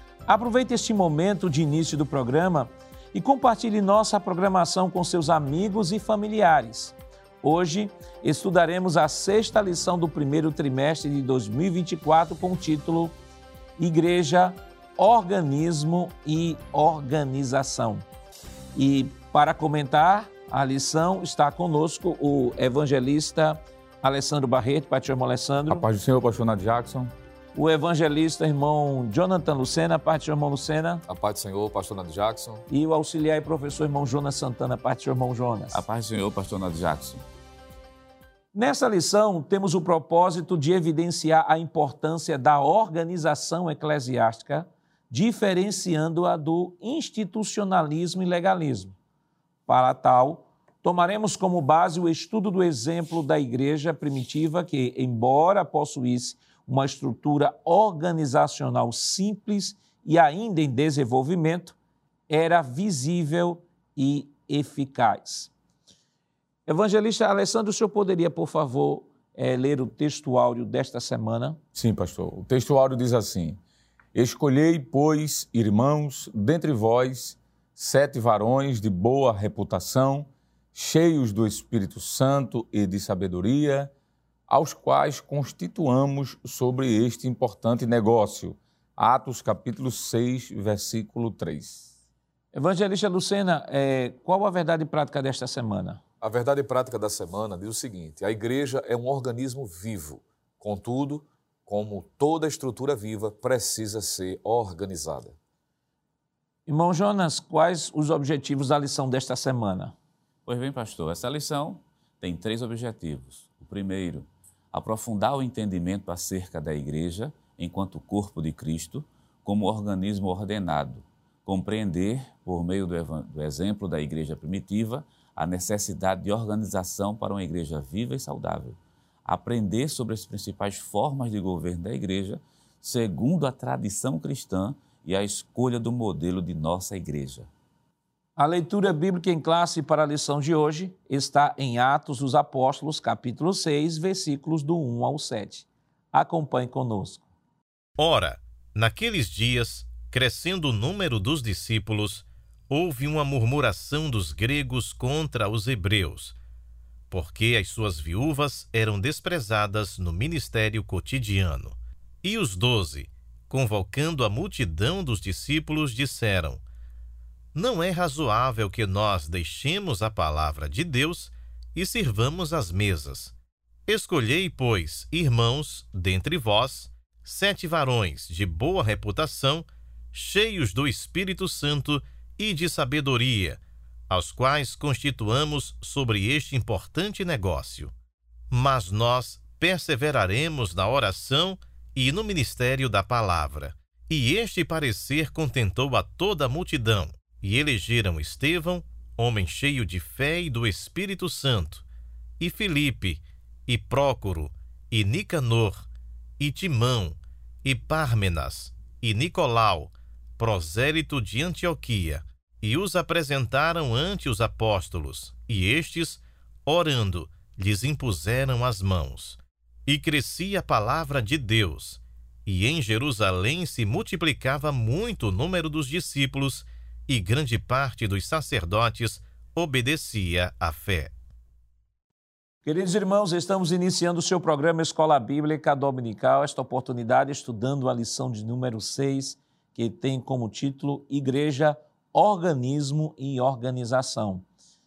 Aproveite este momento de início do programa e compartilhe nossa programação com seus amigos e familiares. Hoje estudaremos a sexta lição do primeiro trimestre de 2024 com o título Igreja, Organismo e Organização. E para comentar a lição está conosco o evangelista Alessandro Barreto, Irmão Alessandro. A paz do Senhor, pastor Nath Jackson o evangelista irmão Jonathan Lucena, parte do irmão Lucena. A paz do Senhor, pastor Nado Jackson. E o auxiliar e professor irmão Jonas Santana, parte do irmão Jonas. A paz do Senhor, pastor Nado Jackson. Nessa lição, temos o propósito de evidenciar a importância da organização eclesiástica, diferenciando-a do institucionalismo e legalismo. Para tal, tomaremos como base o estudo do exemplo da igreja primitiva que, embora possuísse uma estrutura organizacional simples e ainda em desenvolvimento, era visível e eficaz. Evangelista Alessandro, o senhor poderia, por favor, é, ler o texto desta semana? Sim, pastor. O texto diz assim: Escolhei, pois, irmãos, dentre vós, sete varões de boa reputação, cheios do Espírito Santo e de sabedoria, aos quais constituamos sobre este importante negócio. Atos capítulo 6, versículo 3. Evangelista Lucena, é, qual a verdade prática desta semana? A verdade prática da semana diz o seguinte: a igreja é um organismo vivo, contudo, como toda estrutura viva, precisa ser organizada. Irmão Jonas, quais os objetivos da lição desta semana? Pois bem, pastor, essa lição tem três objetivos. O primeiro, aprofundar o entendimento acerca da Igreja enquanto corpo de Cristo como organismo ordenado, compreender, por meio do, exemplo da Igreja primitiva, a necessidade de organização para uma Igreja viva e saudável, aprender sobre as principais formas de governo da Igreja, segundo a tradição cristã e a escolha do modelo de nossa Igreja. A leitura bíblica em classe para a lição de hoje está em Atos dos Apóstolos, capítulo 6, versículos do 1 ao 7. Acompanhe conosco. Ora, naqueles dias, crescendo o número dos discípulos, houve uma murmuração dos gregos contra os hebreus, porque as suas viúvas eram desprezadas no ministério cotidiano. E os doze, convocando a multidão dos discípulos, disseram: não é razoável que nós deixemos a palavra de Deus e sirvamos as mesas. Escolhei, pois, irmãos, dentre vós, sete varões de boa reputação, cheios do Espírito Santo e de sabedoria, aos quais constituamos sobre este importante negócio. Mas nós perseveraremos na oração e no ministério da palavra. E este parecer contentou a toda a multidão. E elegeram Estevão, homem cheio de fé e do Espírito Santo, e Filipe, e Prócoro, e Nicanor, e Timão, e Pármenas, e Nicolau, prosélito de Antioquia, e os apresentaram ante os apóstolos, e estes, orando, lhes impuseram as mãos. E crescia a palavra de Deus, e em Jerusalém se multiplicava muito o número dos discípulos, e grande parte dos sacerdotes obedecia à fé. Queridos irmãos, estamos iniciando o seu programa Escola Bíblica Dominical, esta oportunidade estudando a lição de número 6, que tem como título Igreja, Organismo e Organização.